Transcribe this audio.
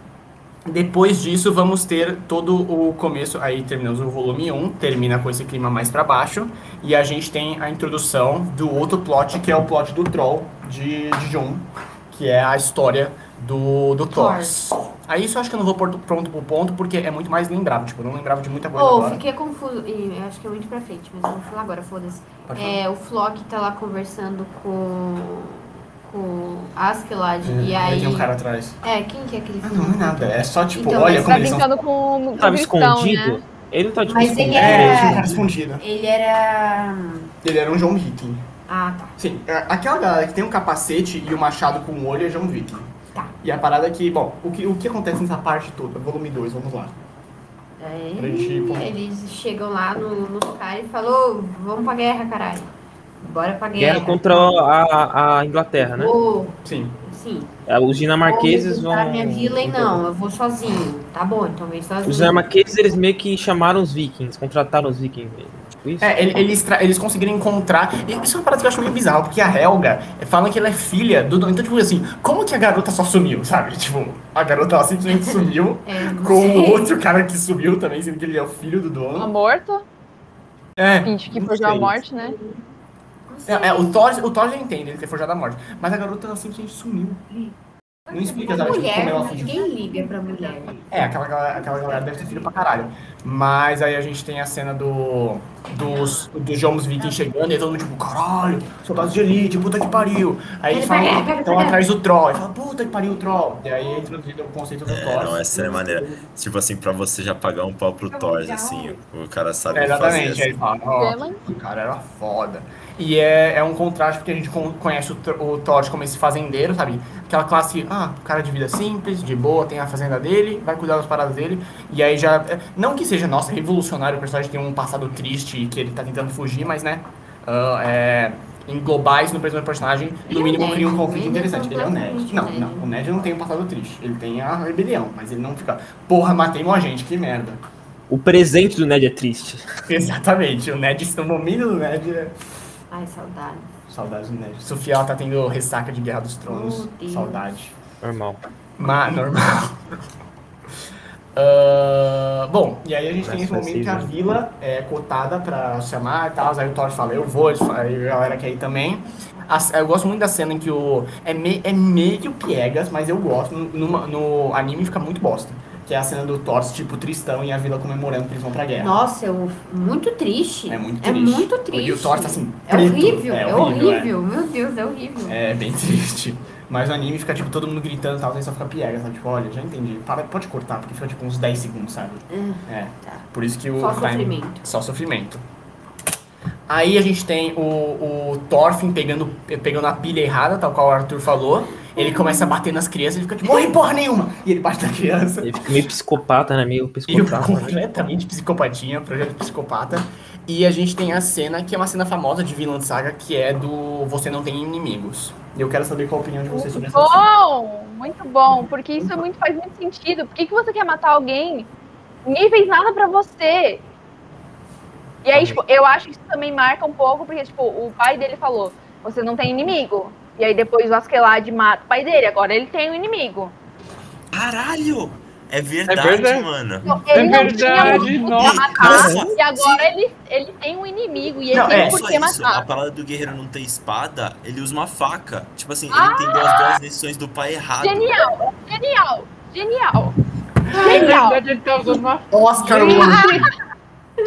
depois disso vamos ter todo o começo, aí terminamos o volume 1, termina com esse clima mais pra baixo, e a gente tem a introdução do outro plot, que é o plot do Troll de, de Jun, que é a história do, do Thor. Aí isso eu acho que eu não vou pôr pronto pro ponto, porque é muito mais lembrável, tipo, eu não lembrava de muita coisa Ô, agora. fiquei confuso. Ih, eu acho que é muito pra frente, mas eu vou falar agora, foda-se. Pode falar. É, o Flock tá lá conversando com. com o Askeladd. e Aí aí. tem um cara atrás. É, quem que é aquele Ah, não, não é nada, é só tipo, Então, olha mas como Tá eles são... brincando com o Tava cristão, escondido? né? Ele não tá tipo Então, Mas ele escondido. É, era- tinha um cara escondido. Ele era. Ele era um John Viking. Ah, tá. Sim, é, aquela galera que tem um capacete e um machado com um olho é já um viking. Tá. E a parada é que, bom, o que, o que acontece nessa parte toda? Volume 2, vamos lá. Aí, Pra gente ir pro- eles chegam lá no, no cara e falam, "Ô, vamos pra guerra, caralho. Bora pra guerra. Guerra contra é- a, a Inglaterra, né? Vou- Sim. Sim. É, Os dinamarqueses Vou visitar vão. minha vila e não, eu vou sozinho. Tá bom, então vem sozinho. Os dinamarqueses eles meio que chamaram os vikings, contrataram os vikings. Tipo isso? É, ele- eles, tra- eles conseguiram encontrar. e Isso é uma parada que eu acho meio bizarro, porque a Helga eh, falam que ela é filha do dono. Então, tipo assim, como que a garota só sumiu, sabe? Tipo, a garota ela simplesmente sumiu É, não com o sei. outro cara que sumiu também, sendo que ele é o filho do Uma dono. morta, É. finge que não forjou a sei. morte, né? Não sei. É, é, o, Thor, o Thor já entende, ele ter forjado a morte. Mas a garota ela simplesmente sumiu. Não explica Uma exatamente como Hum. mulher, ela né? fingiu. ninguém liga pra mulher. É, aquela, galera- aquela galera deve ter filho pra caralho. Mas aí a gente tem a cena do, dos, dos Jomos Vikings chegando e todo mundo tipo, caralho, soldados de elite, puta que pariu. Aí eles falam, estão atrás do Troll. Aí fala, puta que pariu o Troll. E aí é introduzido o conceito do É, Thor. não, essa é maneira. Tipo assim, pra você já pagar um pau pro Thor, assim, o cara sabe É, fazer. exatamente, aí Assim. ele fala, ó, Gaiman. o cara era foda. E é, é um contraste porque a gente con- conhece o, Tro- o Thor como esse fazendeiro, sabe? Aquela classe, ah, cara de vida simples, de boa, tem a fazenda dele, vai cuidar das paradas dele. E aí já. é, Não que seja, nossa, revolucionário, o personagem tem um passado triste e que ele tá tentando fugir, mas né? ah, é, englobar isso no primeiro personagem, Ele é no mínimo o cria um Ned, ele conflito é interessante. Ele é o Ned. completamente Não, o Ned. não, o Ned não tem um passado triste. Ele tem a rebelião, mas ele não fica, porra, matei uma gente, que merda. O presente do Ned é triste. Exatamente, o Ned, no momento do Ned, é- Ai, saudade. saudades do Ned. Sofia, ela tá tendo ressaca de Guerra dos Tronos, Meu Deus. saudade. Normal. Mas, normal. Ah, bom, e aí a gente tem esse momento que a vila é cotada pra chamar e tal, aí o Thor fala, eu vou, eles falam, aí a galera quer ir também. As- eu gosto muito da cena em que o... É, me, é meio piegas, mas eu gosto, no, no anime fica muito bosta. Que é a cena do Thor, tipo, Tristão e a vila comemorando que eles vão pra guerra. Nossa, eu muito triste. É muito É triste. muito triste. E o Thor tá assim, É preto. horrível, é horrível. é. Meu Deus, é horrível. É, bem triste. Mas o anime fica, tipo, todo mundo gritando e tal, aí só fica piega, sabe? Tipo, olha, já entendi. Para, pode cortar, porque fica, tipo, uns 10 segundos, sabe? É. tá. Por isso que o Só time- sofrimento. Só sofrimento. Aí a gente tem o, o Thorfinn pegando, pegando a pilha errada, tal qual o Arthur falou. Ele começa a bater nas crianças e fica tipo, morre porra nenhuma! E ele bate na criança. Ele fica meio psicopata, né? Meio E eu psicopata. né? completamente psicopatinha, projeto psicopata. E a gente tem a cena que é uma cena famosa de Vinland Saga, que é do Você Não Tem Inimigos. E eu quero saber qual a opinião de vocês sobre essa cena. Bom, muito bom, porque isso é muito, faz muito sentido. Por que, que você quer matar alguém? Ninguém fez nada pra você. E Tá aí, tipo, eu acho que isso também marca um pouco, porque, tipo, o pai dele falou, você não tem inimigo. E aí depois o Askeladd mata o pai dele, agora ele tem um inimigo. Caralho! É verdade, verdade. mano. Então, ele não É verdade, tinha um pra nossa. matar, Nossa, e agora ele, ele tem um inimigo, e ele Não, tem é, por Só que isso, a matar. parada do guerreiro não ter espada, ele usa uma faca. Tipo assim, ele entendeu as Ah! duas lições do pai errado. Genial, genial, genial. Na Genial. É verdade, ele tá usando uma Oh! Oscar